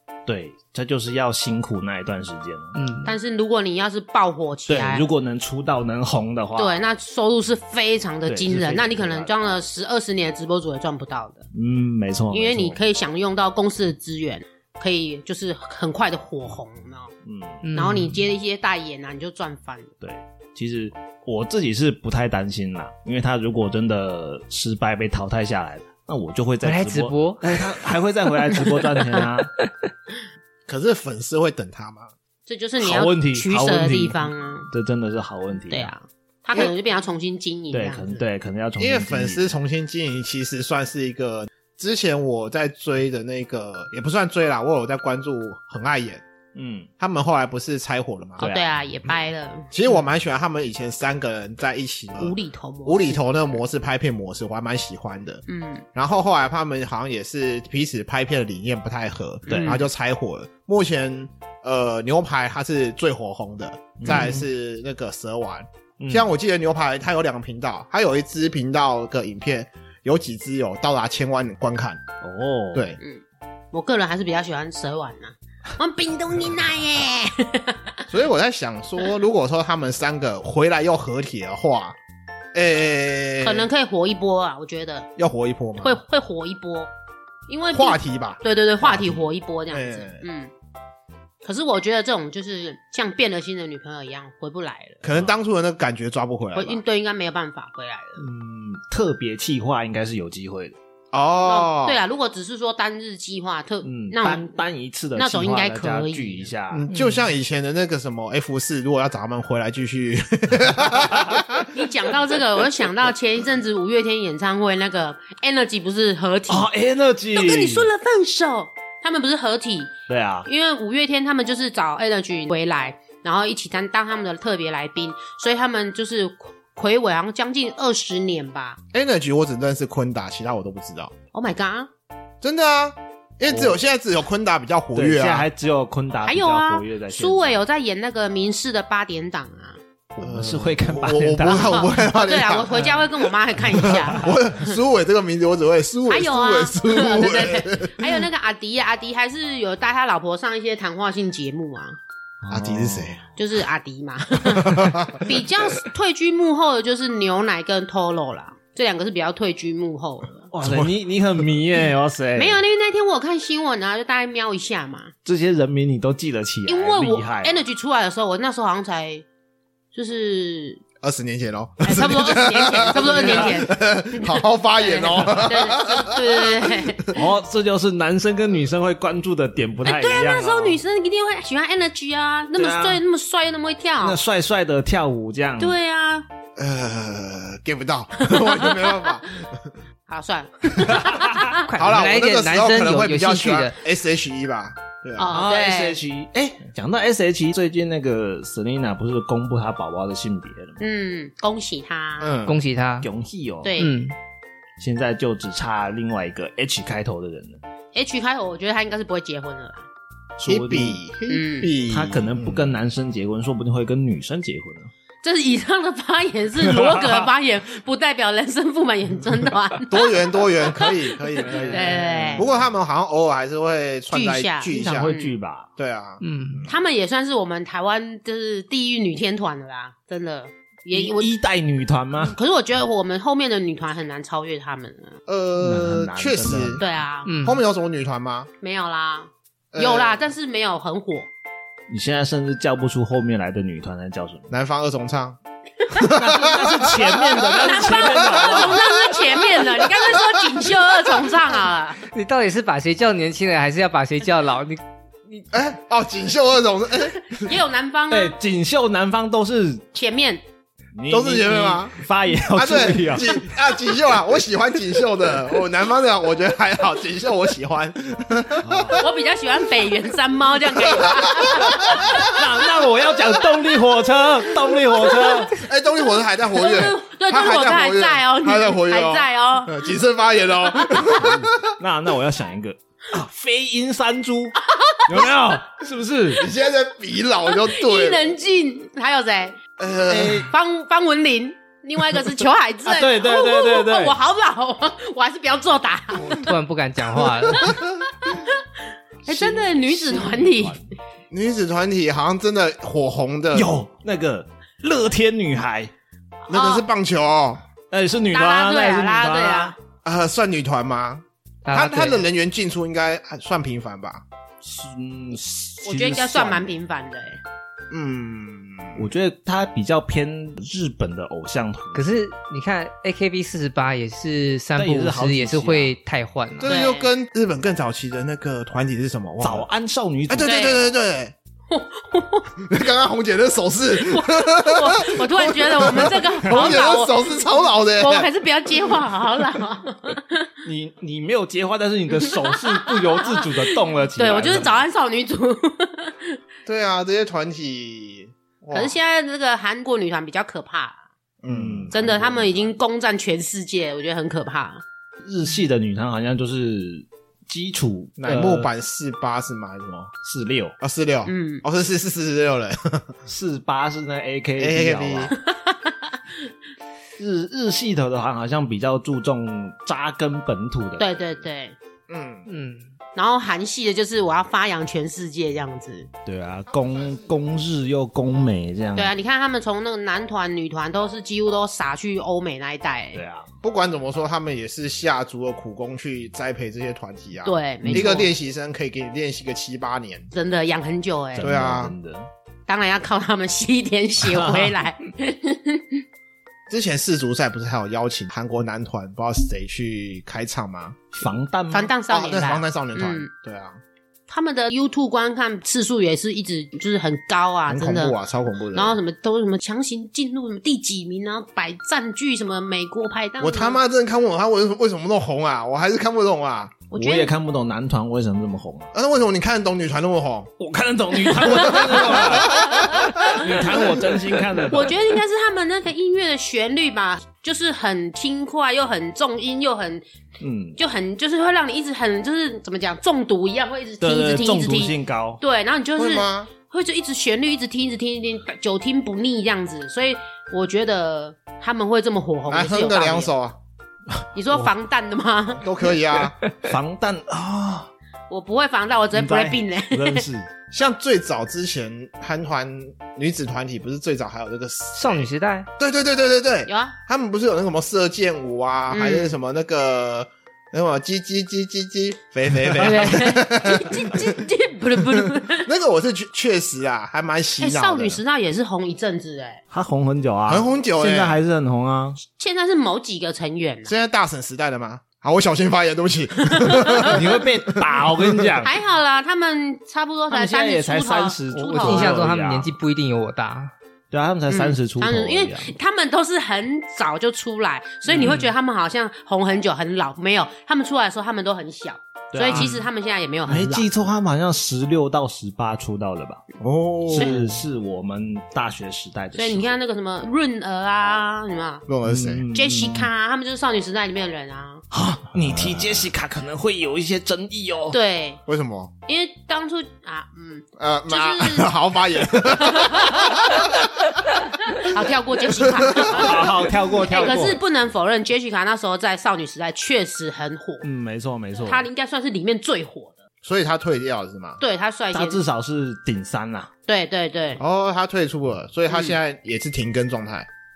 对，这就是要辛苦那一段时间了。嗯，但是如果你要是爆火起对，来如，果能出道能红的话，对，，那收入是非常的对惊是非人。常那你可能大的当了十二十年的直播主也赚不到的，嗯，没错，因为你以，可以享用到公司的资源，可以就是很快的火红，有没有嗯，嗯然后你接一些代言啊，你就赚翻了。对，其实我自己是不太担心啦，因为他如果真的失败被淘汰下来，那我就会回来在直直播，哎，他还会再回来直播赚钱 啊。可是粉丝会等他吗？这就是你好要问题取好舍的问题地方啊。这真的是好问题。对，啊，他可能就变成要重新经营这对，样可子。哦能对，可能要重新因为经营粉丝重新经营其实算是一个之前我在追的那个，也不算追啦，我有在关注很爱演，嗯，他们后来不是拆伙了吗？哦，对啊，也掰了，其实我蛮喜欢他们以前三个人在一起的无厘头模式无厘。头那个模式拍片模式，我还蛮喜欢的。嗯，然后后来他们好像也是彼此拍片的理念不太合，对然后就拆伙了。目前呃牛排它是最火红的，再来是那个蛇丸。嗯像我记得牛排它有两个频道，它有一支频道的影片有几支有到达千万观看，哦，，对，我个人还是比较喜欢蛇丸 呐、啊，我冰冻你奶耶！所以我在想说，如果说他们三个回来又合体的话，诶、可能可以火一波啊，我觉得要活一波吗？会会火一波，因为毕话题吧，对对对，话题火一波这样哎子，嗯。可是我觉得这种就是像变了心的女朋友一样回不来了，可能当初的那个感觉抓不回来吧回。应对应该没有办法回来了。嗯，特别企划应该是有机会的。哦，对啊，，如果只是说单日计划特嗯，那单种单一次的那种应该企划大家可以聚一下。嗯，就像以前的那个什么 F 四，如果要找他们回来继续， 你讲到这个， 我就想到前一阵子五月天演唱会那个 Energy 不是合体，哦，energy，都跟你说，了放手，他们不是合体，对啊，因为五月天他们就是找 Energy 回来，然后一起当当他们的特别来宾，所以他们就是魁伟好像将近二十年吧。 Energy 我只认识昆达，其他我都不知道。 Oh my god！真的啊，因为只有现在只有昆达比较活对，跃现在啊还。只有昆达还比有较啊活跃在，线上苏伟有在演那个民视的八点档啊。我们是会看呃我八我点我不档，看，我不 会八对点啊，我档。。回家会跟我妈来看一下 我苏伟这个名字我只会苏还伟，有苏啊伟，，苏对 对伟。对，还有那个阿迪啊，阿迪还是有带他老婆上一些谈话性节目啊。阿迪是谁？就是阿迪 嘛，比较退居幕后的就是牛奶跟 Toro 啦，这两个是比较退居幕后的。哇塞，你你很迷耶，哇塞！没有，因为那天我有看新闻啊，就大概瞄一下嘛。这些人名你都记得起来，因为我厉害啊 Energy 出来的时候，我那时候好像才就是、二十年前哦， 哎差不多二十 年前，差不多二十年前。前，好好发言 哦。对对对对对对，哦，这就是男生跟女生会关注的点不太一样、对啊，那时候女生一定会喜欢 Energy 啊，那么对啊帅，那么帅又那么会跳那，帅帅的跳舞这样，，啊对啊。呃，get 不到， 我就没办法。好，算了。快好了，我们来我一那点个男时候可生能有会有比较兴喜趣欢的。 S H E 吧，对啊。哦，啊对， ，S.H.E，哎，讲到 S.H.E，最近那个 Selina 不是公布她宝宝的性别了吗？嗯，恭喜他。嗯，恭喜他。恭喜哦！，对、嗯，现在就只差另外一个 H 开头的人了， h E 开头，我觉得他应该是不会结婚了啦。说不定 Hebe 嗯 Hebe，他可能不跟男生结婚，说不定会跟女生结婚呢。这是以上的发言是罗格的发言，不代表人生不满眼 真团。多元多元，可以可以可对对以。对不过他们好像偶尔还是会串在聚一下聚一经常下，会聚吧？对啊，嗯，他们也算是我们台湾就是地狱女天团了啦，真的。也我，一代女团吗？可是我觉得我们后面的女团很难超越他们了。呃很，难确实真，的对啊，嗯后面有什么女团吗？没有啦，呃，有啦，但是没有很火。你现在甚至叫不出后面来的女团在叫什么南方二重唱，那是前面的，那是 前面二重的。唱是前面的，你刚才说锦绣二重唱啊，你到底是把谁叫年轻人，还是要把谁叫老？你哎，哦，锦绣二重，哎，也有南方啊，，对哎锦绣南方都是前面你都是前面吗？你你发言要啊注意对，啊！锦啊锦绣啊，我喜欢锦绣的，我南方的我觉得还好，锦绣我喜欢。我比较喜欢北原山猫这样可以吗？ 那那我要讲动力火车， 动力火车，哎，动力火车还在活跃，对，他就是我还还在在哦，活跃，还在活跃，还在哦。呃，谨慎发言哦。那那我要想一个啊，飞鹰山 猪，有没有？是不是？你现在在比老就伊对了。能静，还有谁？呃，哎方方文琳，另外一个是裘海正 啊。对对对对对哦我好老哦， 我还是不要作答。突然不敢讲话 了。哎，真的女子团体，女子团体好像真的火红的，有那个乐天女孩，那个是棒球哦，那也是女啦团啦啊，队那也是啊，女啦啦队团啊，，呃，算女团吗？啊她她对的人员进出应该还算频繁吧？嗯，我觉得应该算蛮。频繁 的。哎嗯，我觉得她比较偏日本的偶像团，可是你看 A K B 四十八也是三不但也是五好几时，集啊也是会太换了、这对就跟日本更早期的那个团体是什么？忘了早啊安少女组哎，对对对对对。刚刚红姐那手势，我我突然觉得我们这个好红姐老那哦，手势超老的我，还是不要接话，好老哦。 你你没有接话，但是你的手是不由自主的动了 起来。对，我就是早安少女组。对啊，这些团体，哇可是现在这个韩国女团比较可怕，嗯，真的，他们已经攻占全世界，我觉得很可怕。日系的女团好像就是基础乃木坂四八是吗？还是什么？四六啊，四六，嗯，哦，是是是四十六人，四八是那 A K AKB 好吧？日日系的的话，好像比较注重扎根本土的。对对对。嗯，嗯，然后韩系的就是我要发扬全世界这样子。对啊，攻攻日又攻美这样。对啊，你看他们从那个男团、女团都是几乎都撒去欧美那一带、欸对啊， 不管怎么说，他们也是下足了苦功去栽培这些团体啊。，对，没错一个练习生可以给你练习个七八年，真的养很久哎、真对的啊真的。当然要靠他们吸一点 血回来。之前世足赛不是还有邀请韩国男团，不知道是谁去开唱吗？防弹吗防弹少哦年对，吧，防弹少年团嗯，对啊，他们的 YouTube 观看次数也是一直就是很高啊，很真恐的怖。啊，超恐怖的。然后什么都什么强行进入什么第几名，啊然后摆占据什么美国排档。我他，妈真的看不懂他为什么为什么那么红啊，我还是看不懂啊。我我觉也得看不懂男团为什么这么红啊！啊，那为什么你看得懂女团那么红？我看得懂女 团，我真的懂女团我真心看 得懂。我觉得应该是他们那个音乐的旋律吧，就是很轻快，又很重音，又很嗯，就很就是会让你一直很就是怎么讲中毒一样，会一直听对一直对，听中一直毒听。性高。对，然后你就会是吗？会就一直旋律一直听一直听一直听，久听不腻这样子。所以我觉得他们会这么火红来也是哼有个道理两的。首啊，你说防弹的吗？都可以 啊。防弹啊，我不会防弹，我直接明 b r 白 a k i n 嘞。不认识。像最早之前韩团女子团体不是最早还有这个，少女时 代，对对对对对对，有啊， 他们不是有那个什么射箭舞啊，嗯还是什么那个那什么叽叽叽叽叽肥肥肥， 叽叽叽，不噜不噜。那个我是确确实啊，还蛮洗哎，脑的。少女时代也是红一阵子哎， 他红很久啊，很红久欸现在还是很红啊。现在是某几个成员啊。现在大婶时代的吗？好，我小心发言，对不 起。 你会被 打，我跟你讲。 还好啦，他们差不多他才们现在三也十才出头， 30出我头啊我记印得象中他们年纪不一定有我大。对啊，他们才三十出头他而嗯已啊，们因为他们都是很早就出来，所以你会觉得他们好像红很久很老，没有，他们出来的时候他们都很小，对所啊以其实他们现在也没有没很老。记错，他们好像十六到十八出道的吧？哦 是是我们大学时代的时所候。以你看那个什么润儿啊，什么问我是谁？嗯 Jessica，啊他们就是少女时代里面的人啊。啊，你提杰西卡可能会有一些争议哦。对，为什么？因为当初啊，嗯， 呃，是妈，好好发言。好跳过杰西卡。 好好 跳过哎、跳过。可是不能否认，杰西卡那时候在少女时代确实很火，嗯，没错没错，她应该算是里面最火的。所以他退掉了是吗？对她率他先，至少是顶三啊啦，对对对，哦，他退出了，所以他现在也是停更状态，